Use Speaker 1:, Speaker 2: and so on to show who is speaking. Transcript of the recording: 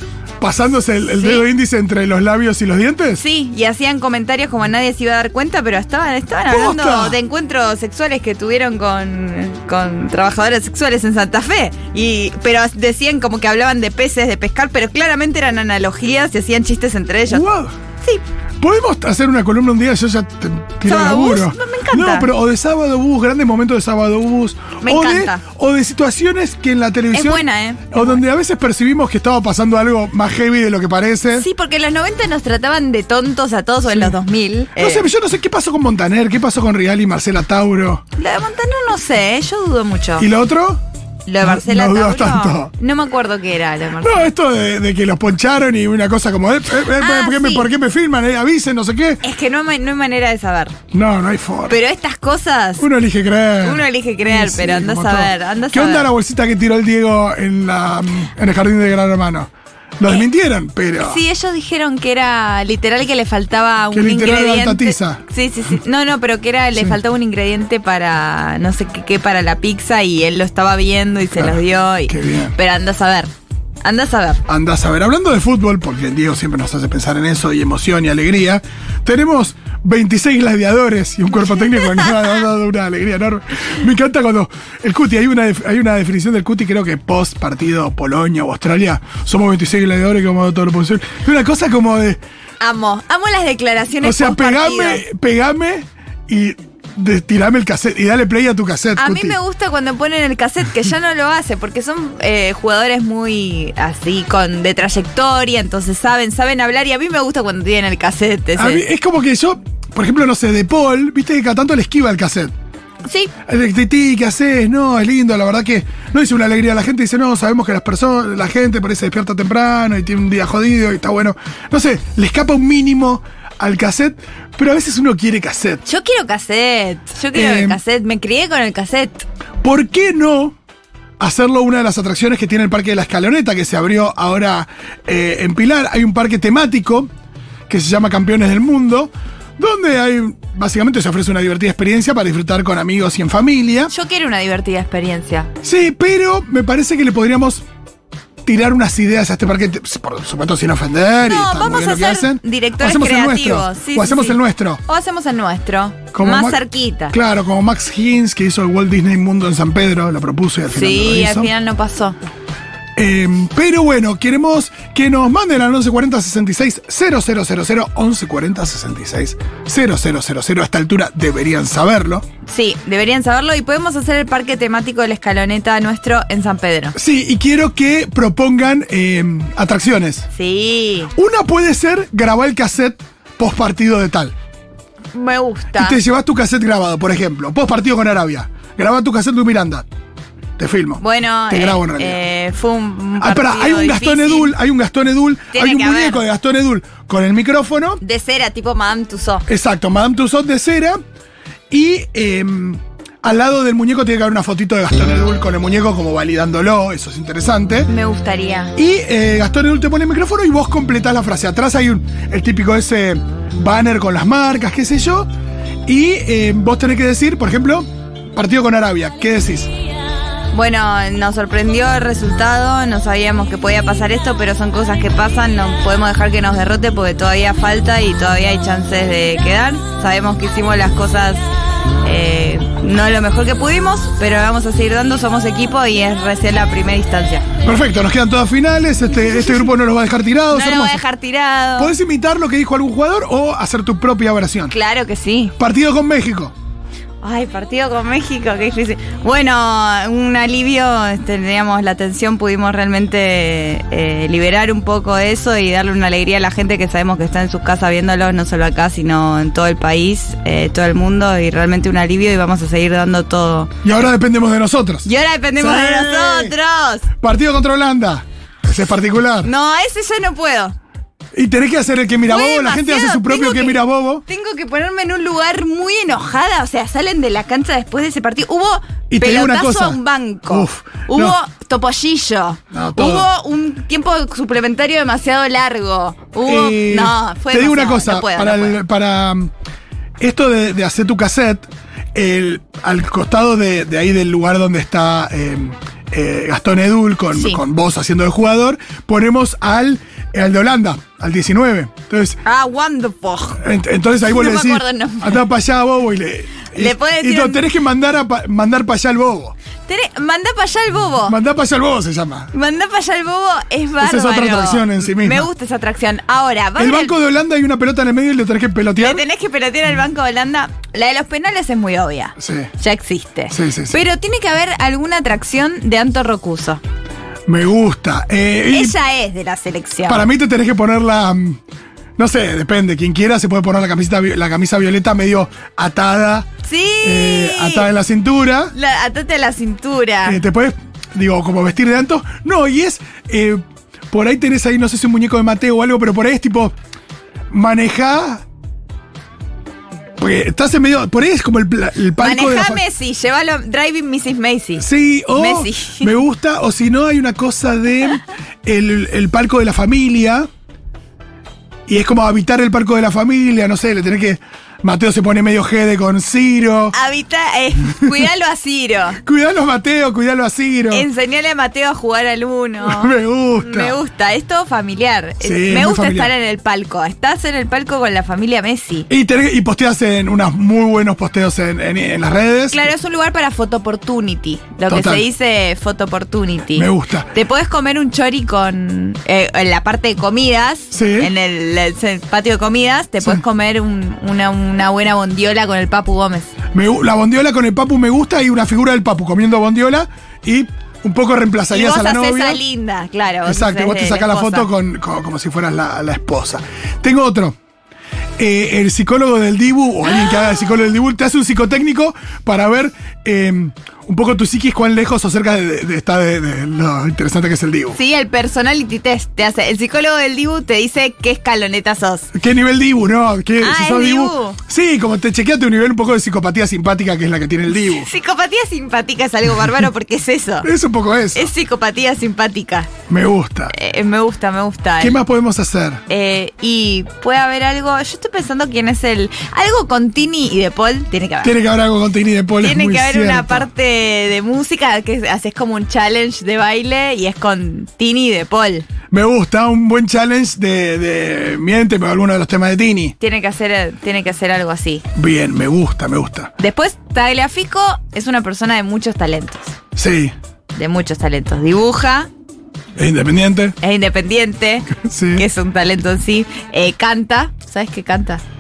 Speaker 1: pasándose el, el
Speaker 2: Sí.
Speaker 1: dedo índice entre los labios y los dientes.
Speaker 2: Sí, y hacían comentarios como nadie se iba a dar cuenta, pero estaban, estaban
Speaker 1: ¡Posta!
Speaker 2: hablando de encuentros sexuales que tuvieron con, con trabajadoras sexuales en Santa Fe. Y, pero decían como que hablaban de peces, de pescar, pero claramente eran analogías y hacían chistes entre ellos.
Speaker 1: Wow.
Speaker 2: Sí,
Speaker 1: Podemos hacer una columna un día, yo ya te tiro
Speaker 2: ¿Sábado
Speaker 1: laburo.
Speaker 2: bus? No, me encanta.
Speaker 1: No, pero o de sábado bus, grandes momentos de sábado bus.
Speaker 2: Me
Speaker 1: o
Speaker 2: encanta.
Speaker 1: De, o de situaciones que en la televisión.
Speaker 2: buena, ¿eh?
Speaker 1: O donde a veces percibimos que estaba pasando algo más heavy de lo que parece.
Speaker 2: sí, porque en los 90 nos trataban de tontos a todos o en los 2000.
Speaker 1: No
Speaker 2: eh,
Speaker 1: sé, yo no sé qué pasó con Montaner, qué pasó con Rial y Marcela Tauro.
Speaker 2: Lo de Montano no sé, eh, yo dudo mucho.
Speaker 1: ¿Y lo otro?
Speaker 2: Lo de
Speaker 1: No-
Speaker 2: Marcela
Speaker 1: no dudo
Speaker 2: Tauro,
Speaker 1: tanto.
Speaker 2: no me acuerdo qué era lo de Marcela.
Speaker 1: No, esto de, de que los poncharon y una cosa como, eh, eh, eh,
Speaker 2: Ah,
Speaker 1: ¿por, qué me,
Speaker 2: sí.
Speaker 1: por qué me filman? Eh, avisen, no sé qué.
Speaker 2: Es que no, hay ma- no hay manera de saber.
Speaker 1: No, no hay forma.
Speaker 2: Pero estas cosas...
Speaker 1: Uno elige creer.
Speaker 2: Uno elige creer,
Speaker 1: Sí,
Speaker 2: pero andás
Speaker 1: como
Speaker 2: a
Speaker 1: todo.
Speaker 2: ver, andás
Speaker 1: ¿Qué
Speaker 2: a
Speaker 1: onda
Speaker 2: ver.
Speaker 1: la bolsita que tiró el Diego en, la, en el jardín de Gran Hermano? Lo desmintieron, pero.
Speaker 2: Eh. Sí, ellos dijeron que era literal que le faltaba un
Speaker 1: Que literal era
Speaker 2: ingrediente.
Speaker 1: alta tiza.
Speaker 2: Sí, sí, sí. No, no, pero que era le
Speaker 1: Sí.
Speaker 2: faltaba un ingrediente para no sé qué, qué para la pizza y él lo estaba viendo y se
Speaker 1: Claro.
Speaker 2: los dio. y-
Speaker 1: Qué bien.
Speaker 2: Pero andás a ver. Andás a ver.
Speaker 1: Andás a ver, hablando de fútbol, porque el Diego siempre nos hace pensar en eso, y emoción y alegría, tenemos 26 gladiadores y un cuerpo técnico que nos ha dado una alegría enorme. Me encanta cuando el Cuti, hay una, def- hay una definición del Cuti, creo que post partido Polonia o Australia, somos 26 gladiadores que vamos a dar todo lo posible. Y una cosa como de,
Speaker 2: Amo, amo las declaraciones.
Speaker 1: o sea,
Speaker 2: post partido.
Speaker 1: pegame, pegame y de- tirame el cassette y dale play a tu cassette.
Speaker 2: A mí
Speaker 1: Cuti.
Speaker 2: me gusta cuando ponen el cassette, que ya no lo hace, porque son eh, jugadores muy así, con de trayectoria, entonces saben, saben hablar, y a mí me gusta cuando tienen el cassette. ese.
Speaker 1: A mí es como que yo, por ejemplo, no sé, de Paul, viste que cada tanto le esquiva el cassette.
Speaker 2: Sí,
Speaker 1: El Titi, ¿qué haces? No, es lindo, la verdad que no dice una alegría. La gente dice, no, sabemos que las personas, la gente por ahí se despierta temprano y tiene un día jodido y está bueno. No sé, le escapa un mínimo al cassette, pero a veces uno quiere cassette.
Speaker 2: yo quiero cassette, yo quiero
Speaker 1: Eh,
Speaker 2: el cassette, me crié con el cassette.
Speaker 1: ¿Por qué no hacerlo una de las atracciones que tiene el Parque de la Escaloneta, que se abrió ahora eh, en Pilar? Hay un parque temático que se llama Campeones del Mundo, donde hay, básicamente se ofrece una divertida experiencia para disfrutar con amigos y en familia.
Speaker 2: Yo quiero una divertida experiencia.
Speaker 1: Sí, pero me parece que le podríamos tirar unas ideas a este parque, te- por supuesto sin ofender. y
Speaker 2: No,
Speaker 1: está muy
Speaker 2: vamos
Speaker 1: bien
Speaker 2: a
Speaker 1: lo que
Speaker 2: ser
Speaker 1: hacen.
Speaker 2: directores
Speaker 1: O hacemos El
Speaker 2: creativos,
Speaker 1: nuestro,
Speaker 2: sí,
Speaker 1: o
Speaker 2: sí,
Speaker 1: hacemos
Speaker 2: sí.
Speaker 1: el nuestro.
Speaker 2: O hacemos el nuestro,
Speaker 1: Como
Speaker 2: más
Speaker 1: Ma-
Speaker 2: cerquita.
Speaker 1: Claro, como Max Hines, que hizo el Walt Disney Mundo en San Pedro, lo propuso y al final no lo
Speaker 2: Sí,
Speaker 1: hizo.
Speaker 2: al final no pasó.
Speaker 1: Eh, pero bueno, queremos que nos manden al 1140 66 0000 1140 66 0000 a esta altura deberían saberlo.
Speaker 2: Sí, deberían saberlo y podemos hacer el parque temático de la escaloneta nuestro en San Pedro.
Speaker 1: Sí, y quiero que propongan eh, atracciones.
Speaker 2: Sí,
Speaker 1: Una puede ser grabar el cassette post partido de tal.
Speaker 2: me gusta.
Speaker 1: Y te llevas tu cassette grabado, por ejemplo, post partido con Arabia. Graba tu cassette de Miranda. Te filmo.
Speaker 2: Bueno,
Speaker 1: te
Speaker 2: eh,
Speaker 1: grabo en realidad.
Speaker 2: eh, fue un
Speaker 1: Ah, pará, hay
Speaker 2: partido
Speaker 1: un Gastón
Speaker 2: difícil.
Speaker 1: Edul, hay un Gastón Edul,
Speaker 2: Tiene
Speaker 1: hay un
Speaker 2: que
Speaker 1: muñeco
Speaker 2: haber.
Speaker 1: de Gastón Edul con el micrófono.
Speaker 2: De cera, tipo Madame Tussauds.
Speaker 1: Exacto, Madame Tussauds de cera. Y eh, al lado del muñeco tiene que haber una fotito de Gastón Edul con el muñeco como validándolo, eso es interesante.
Speaker 2: Me gustaría.
Speaker 1: Y eh, Gastón Edul te pone el micrófono y vos completás la frase. Atrás hay un, el típico ese banner con las marcas, qué sé yo. Y eh, vos tenés que decir, por ejemplo, partido con Arabia, ¿qué decís?
Speaker 2: Bueno, nos sorprendió el resultado, no sabíamos que podía pasar esto, pero son cosas que pasan, no podemos dejar que nos derrote porque todavía falta y todavía hay chances de quedar. Sabemos que hicimos las cosas eh, no lo mejor que pudimos, pero vamos a seguir dando, somos equipo y es recién la primera instancia.
Speaker 1: Perfecto, nos quedan todas finales. Este, este grupo no los va a dejar
Speaker 2: No
Speaker 1: tirados.
Speaker 2: lo voy
Speaker 1: hermoso.
Speaker 2: a dejar tirado.
Speaker 1: Podés imitar lo que dijo algún jugador o hacer tu propia oración.
Speaker 2: Claro que sí.
Speaker 1: Partido con México.
Speaker 2: Ay, partido con México, qué difícil. Bueno, un alivio, este, teníamos la tensión, pudimos realmente eh, liberar un poco de eso y darle una alegría a la gente que sabemos que está en sus casas viéndolos, no solo acá, sino en todo el país, eh, todo el mundo, y realmente un alivio y vamos a seguir dando todo.
Speaker 1: Y ahora dependemos de nosotros.
Speaker 2: Y ahora dependemos de
Speaker 1: Sí.
Speaker 2: nosotros.
Speaker 1: Partido contra Holanda. Ese es particular.
Speaker 2: No, ese ya no puedo.
Speaker 1: Y tenés que hacer el que mira
Speaker 2: Fue
Speaker 1: bobo. La gente hace
Speaker 2: demasiado.
Speaker 1: su propio
Speaker 2: Tengo
Speaker 1: que, mira bobo.
Speaker 2: Tengo que ponerme en un lugar muy enojada. O sea, salen de la cancha después de ese partido. Hubo
Speaker 1: Y te digo
Speaker 2: pelotazo
Speaker 1: una cosa.
Speaker 2: a un banco.
Speaker 1: Uf,
Speaker 2: Hubo
Speaker 1: no.
Speaker 2: topollillo.
Speaker 1: No, todo.
Speaker 2: Hubo un tiempo suplementario demasiado largo. Hubo.
Speaker 1: Eh,
Speaker 2: no, fue
Speaker 1: Te digo
Speaker 2: demasiado.
Speaker 1: una cosa.
Speaker 2: No puedo,
Speaker 1: para,
Speaker 2: no
Speaker 1: el-
Speaker 2: puedo.
Speaker 1: para, mm, esto de, de hacer tu cassette, el- al costado de, de ahí del lugar donde está eh, eh, Gastón Edul con,
Speaker 2: Sí.
Speaker 1: con vos haciendo de jugador, ponemos al, al de Holanda, al 19. Entonces,
Speaker 2: Ah, wonderful.
Speaker 1: Ent- Entonces ahí vos
Speaker 2: No
Speaker 1: le
Speaker 2: me
Speaker 1: decís,
Speaker 2: acuerdo el nombre.
Speaker 1: andá para allá, bobo, y le... y-
Speaker 2: Le podés
Speaker 1: y
Speaker 2: decir
Speaker 1: lo
Speaker 2: un-
Speaker 1: tenés que mandar, a pa- mandar para allá al bobo.
Speaker 2: Tené- Mandá para allá el bobo.
Speaker 1: Mandá para allá al bobo se llama.
Speaker 2: Mandá para allá el bobo es
Speaker 1: Esa
Speaker 2: bárbaro.
Speaker 1: es otra atracción en sí misma.
Speaker 2: Me gusta esa atracción. Ahora, va a
Speaker 1: el
Speaker 2: haber
Speaker 1: banco de Holanda hay una pelota en el medio y le tenés que
Speaker 2: Te
Speaker 1: pelotear.
Speaker 2: tenés que pelotear al Banco de Holanda. La de los penales es muy obvia.
Speaker 1: Sí.
Speaker 2: Ya existe.
Speaker 1: Sí, sí, sí.
Speaker 2: Pero tiene que haber alguna atracción de Anto Rocuso.
Speaker 1: Me gusta. Eh, y
Speaker 2: Ella es de la selección.
Speaker 1: para mí te tenés que poner la... mm, No sé, depende. Quien quiera se puede poner la, camiseta, vi- la camisa violeta medio atada.
Speaker 2: sí. Ah.
Speaker 1: eh, atada en la cintura.
Speaker 2: La- atate a la cintura.
Speaker 1: Eh, te puedes, digo, como vestir de anto. No, y es. eh, por ahí tenés ahí, no sé si un muñeco de Mateo o algo, pero por ahí es tipo. Manejá. Porque estás en medio. Por ahí es como el, pla- el palco de. la
Speaker 2: Manejá
Speaker 1: fa-
Speaker 2: Messi, llévalo. Driving Mrs. Macy.
Speaker 1: Sí, o
Speaker 2: Messi.
Speaker 1: me gusta, o si no, hay una cosa de el, el palco de la familia. Y es como habitar el palco de la familia, no sé, le tenés que. Mateo se pone medio jede con Ciro.
Speaker 2: Habita, eh, cuidalo a Ciro.
Speaker 1: Cuidalo a Mateo, cuidalo a Ciro.
Speaker 2: Enseñale a Mateo a jugar al uno.
Speaker 1: Me gusta.
Speaker 2: Me gusta, es todo familiar. Eh,
Speaker 1: Sí, es muy
Speaker 2: Me gusta
Speaker 1: familiar.
Speaker 2: estar en el palco. Estás en el palco con la familia Messi.
Speaker 1: Y, tenés- y posteas en unos muy buenos posteos en, en- en las redes.
Speaker 2: Claro, es un lugar para photo opportunity. Lo que
Speaker 1: Total.
Speaker 2: se dice photo opportunity.
Speaker 1: Me gusta.
Speaker 2: Te podés comer un chori con. eh, en la parte de comidas.
Speaker 1: Sí.
Speaker 2: En el, el se- patio de comidas. Te
Speaker 1: Sí.
Speaker 2: podés comer un, una- un una buena bondiola con el Papu Gómez.
Speaker 1: Me gu- la bondiola con el papu me gusta y una figura del papu comiendo bondiola y un poco
Speaker 2: Y
Speaker 1: reemplazarías
Speaker 2: vos
Speaker 1: a la
Speaker 2: haces
Speaker 1: novia.
Speaker 2: a linda, claro. vos
Speaker 1: Exacto,
Speaker 2: haces
Speaker 1: vos te
Speaker 2: de
Speaker 1: sacás la
Speaker 2: eh, esposa.
Speaker 1: foto con, con- como si fueras la, la esposa. Tengo otro. Eh, el psicólogo del Dibu, o alguien que haga el psicólogo del Dibu, te hace un psicotécnico para ver eh, un poco tu psiquis, cuán lejos o cerca de, de- está de, de lo interesante que es el Dibu.
Speaker 2: Sí, el personality test te hace. El psicólogo del Dibu te dice qué escaloneta sos.
Speaker 1: ¿Qué nivel Dibu, no? ¿Qué,
Speaker 2: Ah, ¿es Dibu?
Speaker 1: Sí, como te chequea tu nivel un poco de psicopatía simpática que es la que tiene el Dibu.
Speaker 2: Psicopatía simpática es algo bárbaro porque es eso.
Speaker 1: Es un poco eso.
Speaker 2: Es psicopatía simpática.
Speaker 1: Me gusta.
Speaker 2: Eh, me gusta, me gusta.
Speaker 1: ¿Qué más podemos hacer?
Speaker 2: Eh, y puede haber algo. Yo estoy pensando quién es el. Algo con Tini y De Paul tiene que haber.
Speaker 1: Tiene que haber algo con Tini de Paul. es
Speaker 2: Tiene
Speaker 1: muy
Speaker 2: que haber una
Speaker 1: cierto.
Speaker 2: parte de música que haces como un challenge de baile y es con Tini y De Paul.
Speaker 1: Me gusta un buen challenge de, de miente pero alguno de los temas de Tini.
Speaker 2: Tiene que hacer, tiene que hacer algo así.
Speaker 1: Bien, me gusta, me gusta.
Speaker 2: Después, Tagliafico es una persona de muchos talentos.
Speaker 1: Sí,
Speaker 2: De muchos talentos. Dibuja,
Speaker 1: es independiente.
Speaker 2: es independiente,
Speaker 1: Sí.
Speaker 2: que es un talento en sí. Eh, canta, ¿sabes qué canta?